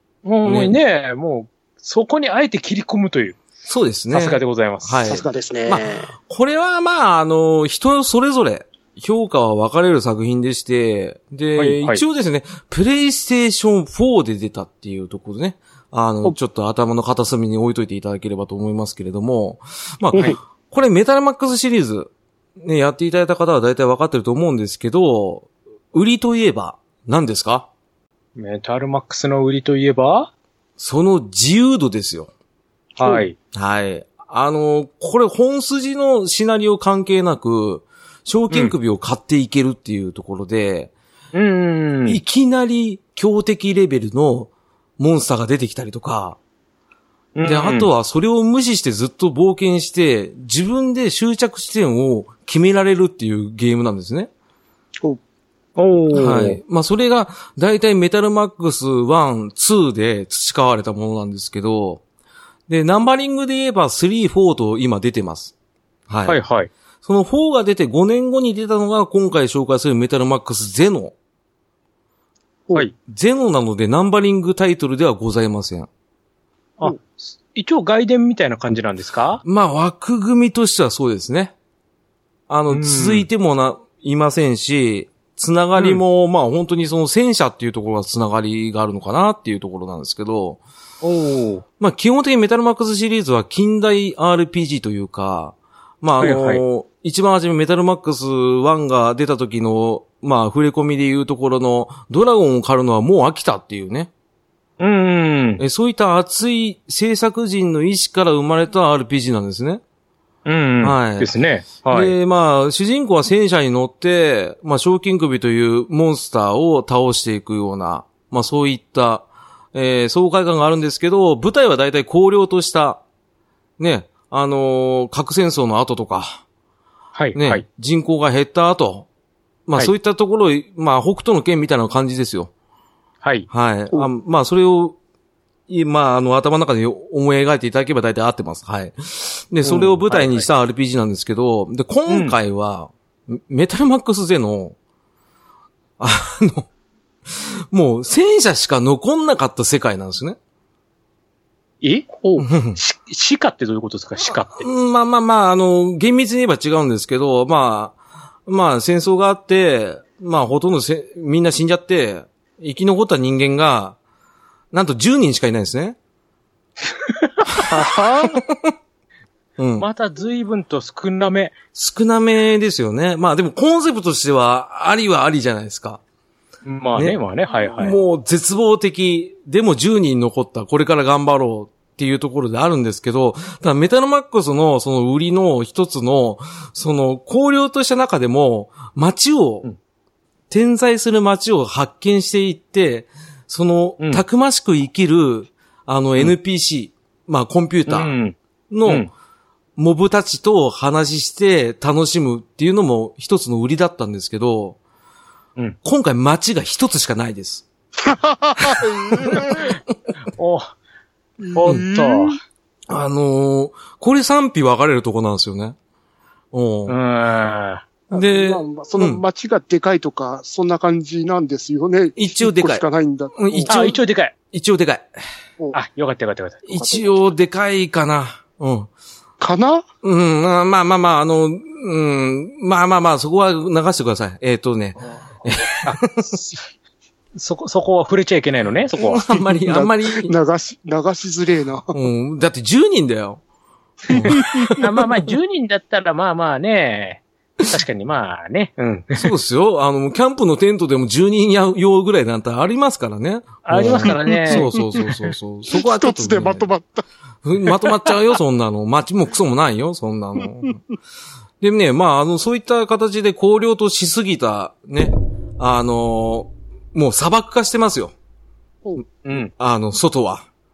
もうねねもう、そこにあえて切り込むという、そうですね。さすがでございます。はいさすがですね。まこれは、まあ、あの、人それぞれ、評価は分かれる作品でして、で、はいはい一応ですね、プレイステーション4で出たっていうところでね、あの、おちょっと頭の片隅に置いといていただければと思いますけれども、まあ、はいこれメタルマックスシリーズ、ね、やっていただいた方は大体分かってると思うんですけど、売りといえば、何ですかメタルマックスの売りといえば、その自由度ですよ。はい。はい。あの、これ本筋のシナリオ関係なく、賞金首を買っていけるっていうところで、うん。いきなり強敵レベルのモンスターが出てきたりとか、で、あとは、はそれを無視してずっと冒険して、自分で終着地点を決められるっていうゲームなんですね。おーはい。。まあそれが、だいたいメタルマックス1、2で培われたものなんですけど、で、ナンバリングで言えば3、4と今出てます。はい。はいはい。その4が出て5年後に出たのが今回紹介するメタルマックスゼノ。はい。ゼノなのでナンバリングタイトルではございません。あ、一応外伝みたいな感じなんですかまあ枠組みとしてはそうですね。あうの、ん続いてもな、いませんし、つながりも、まあ本当にその戦車っていうところはつながりがあるのかなっていうところなんですけど、おお。まあ、基本的にメタルマックスシリーズは近代 RPG というか、まあ、あの、はい一番初めメタルマックス1が出た時の、まあ、触れ込みで言うところの、ドラゴンを狩るのはもう飽きたっていうね。うん。えそういった熱い制作人の意志から生まれた RPG なんですね。うん。はいですね。はい。で、まあ、主人公は戦車に乗って、まあ、賞金首というモンスターを倒していくような、まあ、そういった、えー爽快感があるんですけど、舞台は大体荒涼とした、ね、あのー核戦争の後とか、はい。ね、はい。人口が減った後、まあ、はいそういったところ、まあ、北斗の剣みたいな感じですよ。はい。はい。うんあまあ、それを、いまあ、あの、頭の中で思い描いていただければ大体合ってます。はい。で、それを舞台にした RPG なんですけど、で、今回は、メタルマックスゼの、あの、もう戦車しか残んなかった世界なんですね。えおし、しかってどういうことですかしかって。うんまあまあまあ、あの、厳密に言えば違うんですけど、まあ、まあ戦争があって、まあほとんどせみんな死んじゃって、生き残った人間が、なんと10人しかいないんですね。うん。また随分と少なめ。少なめですよね。まあでもコンセプトとしては、ありはありじゃないですか。まあね、ねまあね、はいはい。もう絶望的、でも10人残った、これから頑張ろうっていうところであるんですけど、ただメタルマックスのその売りの一つの、その荒涼とした中でも、街を、うん点在する街を発見していって、そのうん、たくましく生きる、あの NPC、まあコンピュータうーん。うのんモブたちと話して楽しむっていうのも一つの売りだったんですけど、うん今回街が一つしかないです。お、おっと。あのーこれ賛否分かれるとこなんですよね。うう。んん。でま、あまあその街がでかいとか、そんな感じなんですよね。一応でかい一個しかないんだ。うん一あ、応一応でかい。一応でかい。あ、よかったよかったよかっ一応でかいかな。うん。かなうん、まあまあまあまあ、あの、うん、まあまあまあ、そこは流してください。えっ、とね、た。そこ、そこは触れちゃいけないのね、そこは。あんまり、あんまり、流し、流しづれえな。うん、だって10人だよ。あまあまあ、10人だったら、まあまあね。確かにまあね。うん。そうですよ。あの、キャンプのテントでも10人用ぐらいなんてありますからね。ありますからねうんそうそうそうそ うそう。そこはちょ一っとね、つでまとまった。ふまとまっちゃうよ、 そんなの。街もクソもないよ、そんな の。でね、まあ、あの、そういった形で荒涼としすぎた、ね、あのーもう砂漠化してますよ。うん。あの、外は。